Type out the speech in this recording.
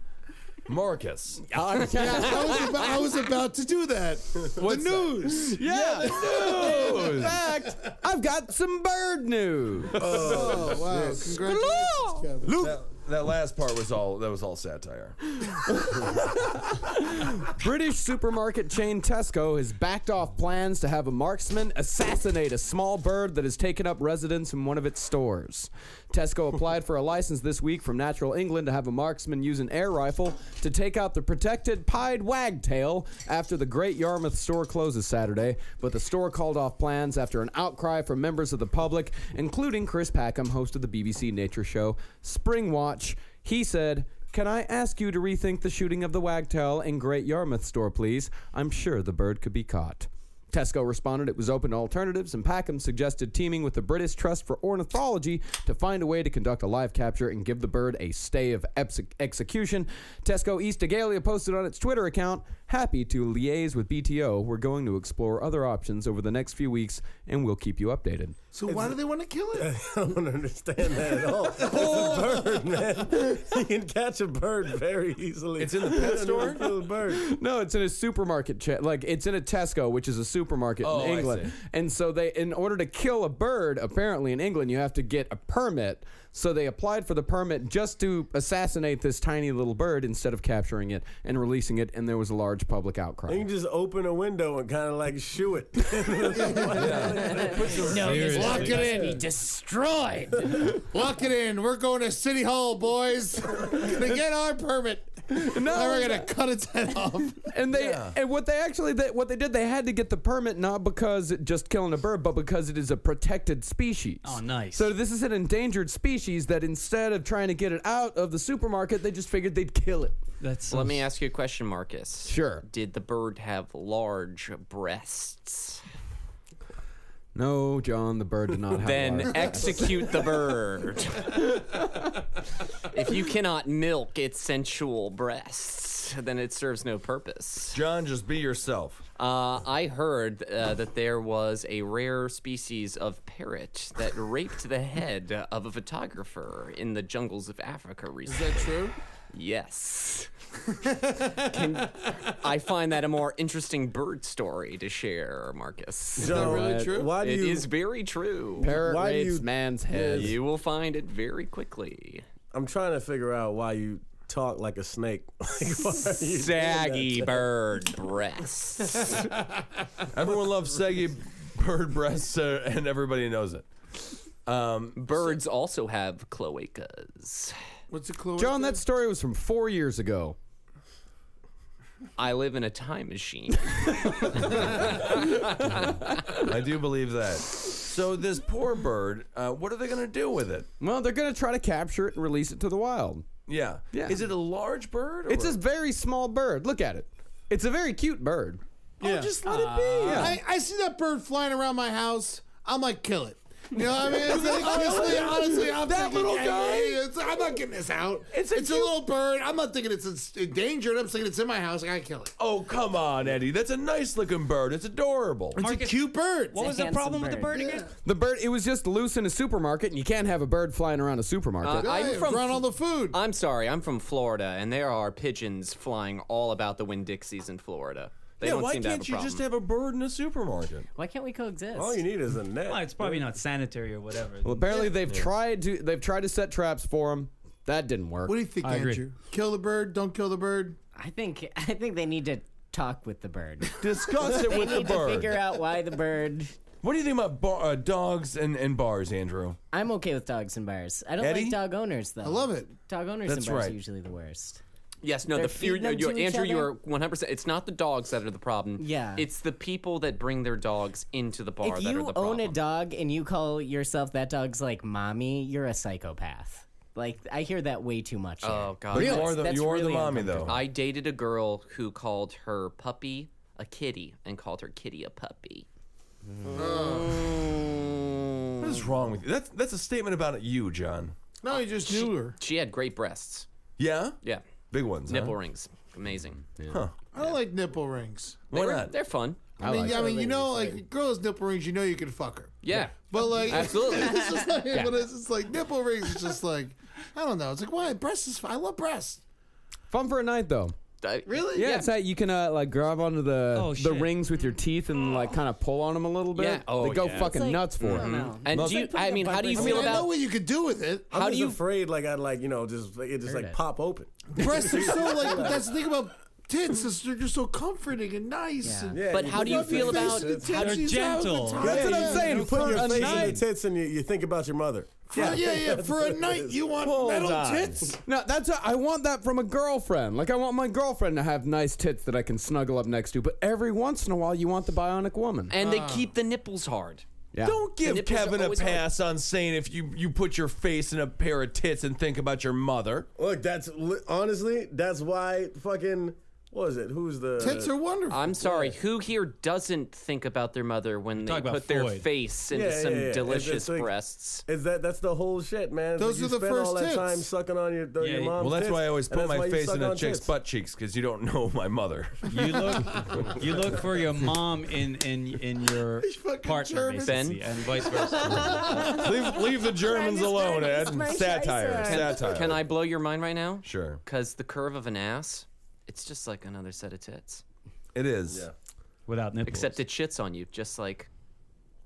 Marcus. Yeah, I was, about, I was about to do that. What's the that? news. Yeah. In News. fact, I've got some bird news. Oh, wow. Congratulations, Kevin. That, that last part was all that was all satire. British supermarket chain Tesco has backed off plans to have a marksman assassinate a small bird that has taken up residence in one of its stores. Tesco applied for a license this week from Natural England to have a marksman use an air rifle to take out the protected pied wagtail after the Great Yarmouth store closes Saturday, but the store called off plans after an outcry from members of the public, including Chris Packham, host of the BBC nature show Spring Watch. He said, can I ask you to rethink the shooting of the wagtail in Great Yarmouth store, please? I'm sure the bird could be caught. Tesco responded it was open to alternatives, and Packham suggested teaming with the British Trust for Ornithology to find a way to conduct a live capture and give the bird a stay of ex- execution. Tesco East Agalia posted on its Twitter account Happy to liaise with BTO. We're going to explore other options over the next few weeks, and we'll keep you updated. So why do they want to kill it? I don't understand that at all. It's a bird, man. You can catch a bird very easily. It's in the pet store? Kill a bird. No, it's in a supermarket. Cha- like it's in a Tesco, which is a supermarket Oh, I in England. see. And so they, in order to kill a bird, apparently in England, you have to get a permit. So they applied for the permit just to assassinate this tiny little bird instead of capturing it and releasing it. And there was a large public You outcry. can just open a window and kind of like shoo it. no, this Seriously. Lock bird it must in. be destroyed. Lock it in. We're going to City Hall, boys. to get our permit. Now we're gonna cut its head off. And they Yeah. and what they actually they, what they did they had to get the permit not because it just killing a bird but because it is a protected species. Oh, nice. So this is an endangered species that instead of trying to get it out of the supermarket, they just figured they'd kill it. That's Let me ask you a question, Marcus. Sure. Did the bird have large breasts? No, John, the bird did not have Then large- execute the bird. if you cannot milk its sensual breasts, then it serves no purpose. John, just be yourself. Uh, I heard uh, that there was a rare species of parrot that raped the head of a photographer in the jungles of Africa recently. Is that true? Yes. Can- I find that a more interesting bird story to share, Marcus. John, really true? Why do It you? is very true. Parrot Why do rapes you- man's head. You will find it very quickly. I'm trying to figure out why you talk like a snake. Like, why are you doing Saggy that? bird breasts. Everyone loves saggy bird breasts, uh, and everybody knows it. Um, Birds also have cloacas. What's a cloaca? John, that story was from four years ago. I live in a time machine. I do believe that. So this poor bird, uh, what are they going to do with it? Well, they're going to try to capture it and release it to the wild. Yeah. Yeah. Is it a large bird? Or It's a very small bird. Look at it. It's a very cute bird. Yeah. Oh, just let it be. I, I see that bird flying around my house. I'm like, kill it. You know what I mean? It's like, honestly, honestly, I'm That thinking, little hey, guy? hey, it's- I'm not getting this out. It's a, little bird. I'm not thinking it's, it's endangered. I'm thinking it's in my house. I gotta kill it. Oh come on, Eddie! That's a nice looking bird. It's adorable. It's a cute bird. What was the problem with the bird again? The bird, it was just loose in a supermarket, and you can't have a bird flying around a supermarket. Uh, I'm from run all the food. I'm sorry, I'm from Florida, and there are pigeons flying all about the Winn Dixies in Florida. They yeah. don't Why seem to have can't a you problem. just have a bird in a supermarket? Why can't we coexist? All you need is a net. Well, it's probably not sanitary or whatever. well, apparently they've tried to they've tried to set traps for them. That didn't work. What do you think, I agree. Andrew? Kill the bird. Don't kill the bird. I think I think they need to talk with the bird. Discuss it they with the need to figure bird. out why the bird. What do you think about bar- uh, dogs and, and bars, Andrew? I'm okay with dogs and bars. I don't Eddie? like dog owners though. I love it. Dog owners That's and bars right. are usually the worst. Yes, no, They're the fear. feeding them You're, to each Andrew, other? you're 100%. It's not the dogs that are the problem. Yeah. It's the people that bring their dogs into the bar if that are you the problem. own a dog and you call yourself that dog's like mommy, you're a psychopath. Like I hear that way too much. here. Oh, God. But you That's- are the that's you are the really mommy though. I dated a girl who called her puppy a kitty and called her kitty a puppy. What is wrong with you? That's that's a statement about you, John. No, you just knew her. She had great breasts. Yeah, Yeah. big ones. Nipple huh? rings. Amazing. I don't like nipple rings. Why They were- not? They're fun. I, mean, I mean, you know, like girls nipple rings, you know, you can fuck her. Yeah. But like, Absolutely. it's just like, but it's just like nipple rings. It's just like, I don't know. It's like why breasts is. I love breasts. Fun for a night though. I- Really? Yeah, it's that you can uh, like grab onto the Oh, the shit. rings with your teeth and like kind of pull on them a little bit. Yeah. Oh, they go yeah. fucking It's like- uh, nuts for I it. don't know. And do you, I mean, how do you I feel mean, I know about what you could do with it. I'm how do just you afraid like I'd like you know just like it just like it. pop open. Breasts are so like. But that's the thing about tits is they're just so comforting and nice. Yeah. And Yeah, But how do you rub your feel face about- in the It's- tits, They're you just have a good gentle. time. That's what Yeah, I'm saying. You For put your a face in the night. tits and you, you think about your mother. Yeah, yeah, yeah. For a night, you want metal on. tits. No, that's a, I want that from a girlfriend. Like I want my girlfriend to have nice tits that I can snuggle up next to. But every once in a while, you want the bionic woman. And they keep the nipples hard. yeah. Don't give nipples are Kevin a always hard. pass on saying if you, you put your face in a pair of tits and think about your mother. Look, that's li- honestly that's why fucking what is it? Who's the Tits are wonderful. I'm sorry. Who here doesn't think about their mother when they Talk about put their Freud. face into Yeah, yeah, some yeah. It's- delicious it's like- breasts? Is that that's the whole shit, man. It's Those like you are the spend all first that tits. time sucking on your, Yeah, your yeah. mom's Well, that's tits, why I always and put that's why my you face suck in a on chick's tits. butt cheeks because you don't know my mother. You look, you look for your mom in in in your fucking partner, Germans. basically, and vice versa. leave, leave the Germans alone, Ed. Satire. Satire. Can I blow your mind right now? Sure. Because the curve of an ass, it's just like another set of tits. It is. Without nipples. Except it shits on you, just like